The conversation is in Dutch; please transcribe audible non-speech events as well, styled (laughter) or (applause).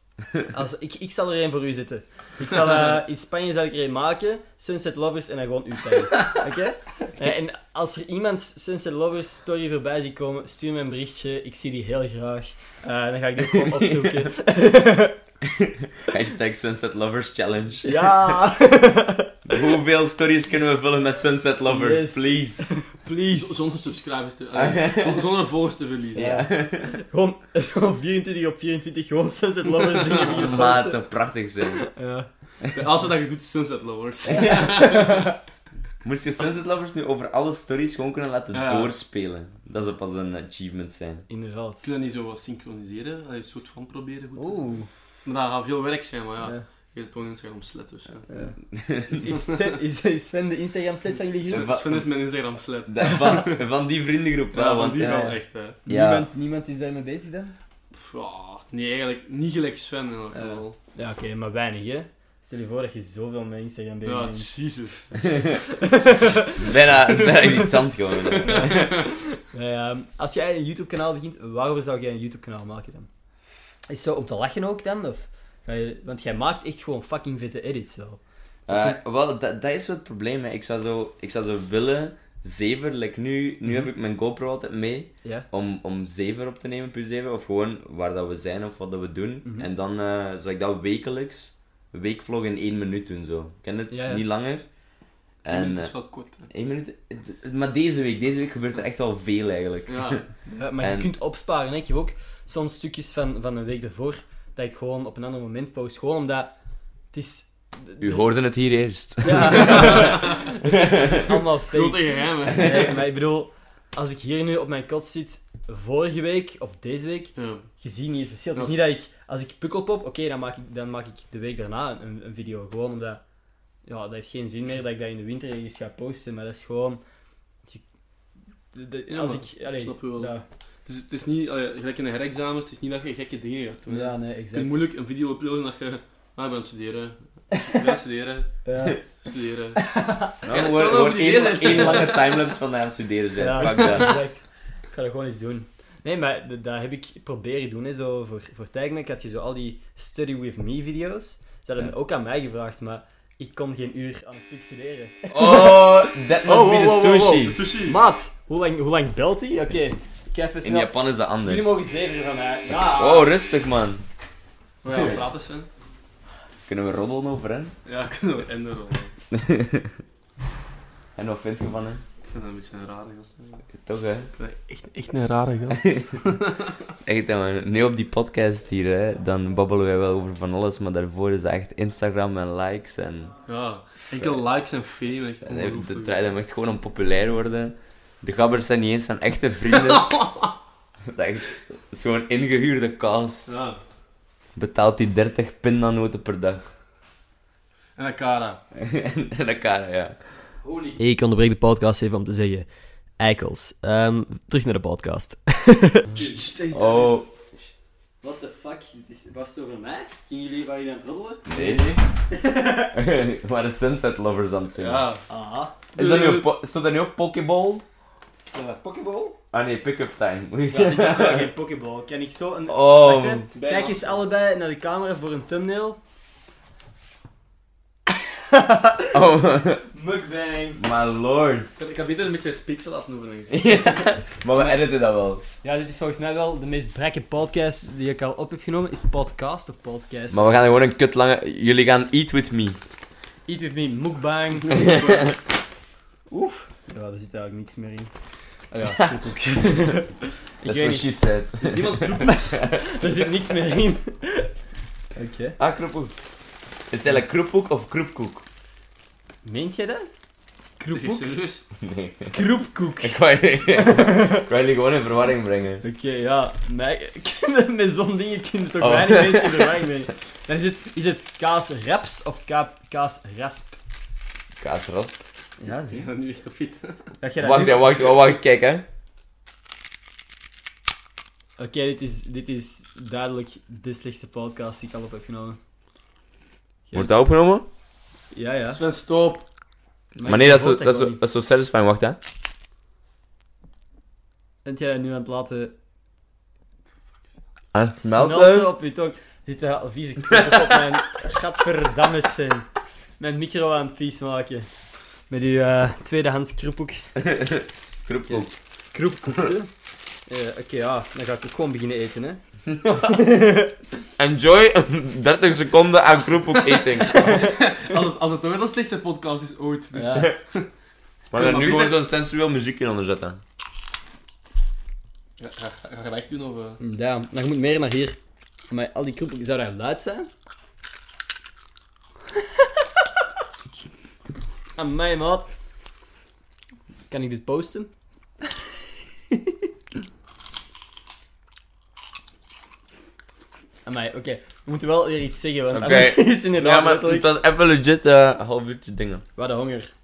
Als, ik, ik zal er één voor u zetten. Ik zal, eh, in Spanje zal ik er één maken, Sunset Lovers, en dan gewoon u (laughs) taggen. Oké? Eh, en als er iemand Sunset Lovers story voorbij ziet komen, stuur me een berichtje. Ik zie die heel graag. Eh, dan ga ik die gewoon (laughs) opzoeken. Hashtag sunset lovers challenge. ja! (laughs) Hoeveel stories kunnen we vullen met sunset lovers, Yes. please? Please! Z- Zonder subscribers te... eh, zon- zonder volgers te verliezen. (laughs) Ja. Gewoon (laughs) 24 op 24, gewoon Sunset Lovers dingen die je Maat, posten. dat prachtig (laughs) zijn. Ja. Als wat dat je doet, is Sunset Lovers. (laughs) Moest je sunset lovers nu over alle stories gewoon kunnen laten Ja. doorspelen? Dat zou pas een achievement zijn. Inderdaad. Kun je dat niet zo wat synchroniseren? Allee, Een soort van proberen goed te zijn. Oeh. Maar dat gaat veel werk zijn, maar ja. Ja. Je zit gewoon Instagram slet, dus ja. Ja. Is, is, Sven- is, is Sven de Instagram-slet van jullie groep? Sven, Sven is mijn Instagram slet. Dat- (laughs) van, van die vriendengroep wel, Ja, want want die ja. wel echt, hè. Ja. Niemand, niemand is daarmee bezig dan? Pff, ah, nee, eigenlijk niet gelijk Sven in elk Ja. geval. Ja, oké, maar weinig hè. Stel je voor dat je zoveel met Instagram bezig Ja, bent. Jesus. Het is bijna, het is bijna irritant gewoon. (laughs) Nee, ehm, als jij een YouTube-kanaal begint, waarom zou jij een YouTube-kanaal maken dan? Is zo om te lachen ook dan? Of ga je, want jij maakt echt gewoon fucking vette edits zo. Eh, wel, dat, dat is zo het probleem. Hè. Ik, zou zo, ik zou zo willen zever, like nu, nu Mhm. heb ik mijn GoPro altijd mee Ja? om, om zever op te nemen, plus zever, of gewoon waar dat we zijn of wat dat we doen. Mhm. En dan eh, zou ik dat wekelijks, een weekvlog in één minuut doen zo. Ken het? Ja, ja. Niet langer. En, Het eh, is wel kort, hè. één minuut, eh, maar deze week, deze week gebeurt er echt al veel eigenlijk. Ja. Ja, maar En- je kunt opsparen. Hè? Ik heb ook soms stukjes van, van een week ervoor dat ik gewoon op een ander moment post. Gewoon omdat het is. U hoorde het hier eerst. Ja, het, is, (laughs) het is allemaal fake. Grote geheim, hè. Nee, maar ik bedoel, als ik hier nu op mijn kot zit, vorige week of deze week, Ja. je ziet niet het verschil. Het is Dat niet dat ik, als ik pukkelpop, oké, dan, maak ik- dan maak ik de week daarna een, een video. Gewoon omdat, ja, dat heeft geen zin meer dat ik dat in de winter ergens ga posten, maar dat is gewoon... je- de- de- Ja, als maar, ik, allee, snap je wel. Ja, Het is, het is niet, allee, gelijk in de herexamens, het is niet dat je gekke dingen gaat doen. hè. ja, nee, het is exact. moeilijk een video uploaden dat je... Ah, ik ben aan het studeren. Ik ben aan het studeren. Ja. Studeren. Nou, Ja, het gewoon zal gewoon over die één, hele- één lange timelapse van aan het studeren zijn. Ja, Fuck dat. exact. Ik ga dat gewoon eens doen. Nee, maar d- dat heb ik proberen doen. Hè, zo voor, voor Tijgnek had je zo al die Study With Me video's. Ze hadden Ja. ook aan mij gevraagd, maar ik kon geen uur aan een stuk studeren. Oh, (laughs) that must Oh, be wow, the wow, wow, wow. (laughs) sushi. Sushi! Maat, hoe lang, hoe lang belt hij? Oké, ik ga even In snel... Japan is dat Jullie anders. mogen zeven van mij. Ja. Oh, rustig man. Oh ja, we praten Sven. Kunnen we roddelen over hem? Ja, (laughs) kunnen we enden wel. Ik En wat vind je van hem? vind dat een beetje een rare gast. hè. Toch hè? Ik vind dat echt, echt een rare gast. Echt, hè, man. nu op die podcast hier, hè, dan babbelen wij wel over van alles, maar daarvoor is dat echt Instagram en likes en... (laughs) Ja, enkel likes en fame, echt en hij- ongelooflijk. Dat draait hem echt gewoon om populair worden. De gabbers zijn niet eens zijn echte vrienden. dat, is echt, dat is gewoon ingehuurde cast. Ja, Betaalt die 30 pindanoten per dag. (laughs) En Akara. en elkaar, ja. Holy. Ik onderbreek de podcast even om te zeggen. Eikels. Ehm, terug naar de podcast. (laughs) Oh, What the fuck? was het over mij? Gingen jullie, waren jullie aan het roddelen? nee. (laughs) maar de Sunset Lovers aan het zingen. Ja. Ah. Is dat nu een po- stond er nu ook Pokéball? Pokeball? Ah nee, pick-up time. Ja, dit is wel (laughs) geen Pokeball. Kan ik zo een... (laughs) Oh, Wacht, hè. Kijk eens allebei naar de camera voor een thumbnail. oh, (laughs) Mukbang. my lord. Ik had- Ik had beter een beetje Speeksel laten doen. (laughs) denk ik. Ja, maar we editen dat wel. Ja, dit is volgens mij wel de meest brekke podcast die ik al op heb genomen. Is podcast of podcast? Maar we gaan gewoon een kut lange... Jullie gaan eat with me. Eat with me, mukbang. Oef. Ja, daar zit eigenlijk niks meer in. Ah (laughs) ja, koekoekjes. ik That's weet what niet, she said. Niemand roept (laughs) daar zit niks meer in. Oké. Ah, kroepkoek. Is het eigenlijk kroepkoek of kroepkoek? Meent jij dat? Zeg je Kroepkoek? serieus? Nee. Kroepkoek. (laughs) Ik wou jullie- ik wou jullie gewoon in verwarring brengen. Oké, ja. Mij- (laughs) Met zo'n dingen kunnen toch Oh. weinig mensen in de wang mee. Dan is het, is het kaasraps of ka kaasrasp? Kaasrasp. Ja, Zeg je dat nu echt op iets? Dat jij dat Wacht, nu- hè, wacht, oh, wacht, kijk hè. Oké, dit, is, dit is duidelijk de slechtste podcast die ik al op heb genomen. Wordt dat opgenomen? Ja, ja. (laughs) Sven, stop. Maar nee, dat is, zo, hoort dat, is gewoon zo, niet. dat is zo satisfying, wacht hè. Bent jij dat nu aan het laten Aan het smelten Ah, smelten. op je tong? Zit er al vieze knoppen op mijn (laughs) gadverdamme Sven. Mijn micro aan het vies maken. Met uw eh, tweedehands kroephoek. Kroepkoek. Kroepkoekse. Eh Oké, ja. Dan ga ik ook gewoon beginnen eten, hè. Enjoy (laughs) 30 seconden aan kroepkoek (laughs) eating. Als het, als het toch wel de slechtste podcast is ooit. Dus. (laughs) Ja. Maar maar dan nu binnen- gewoon zo'n sensueel muziekje onder zetten. Ga, ga, ga je weg doen of... eh? Ja, maar je moet meer naar hier. Maar al die kroephoek, zou daar luid zijn? (laughs) Aan mij, maat. Kan ik dit posten? (laughs) Aan mij, oké. We moeten wel weer iets zeggen, want Oké. anders (laughs) is het inderdaad Ja, maar het letterlijk- was even legit eh, een half uurtje dingen. Wat een honger.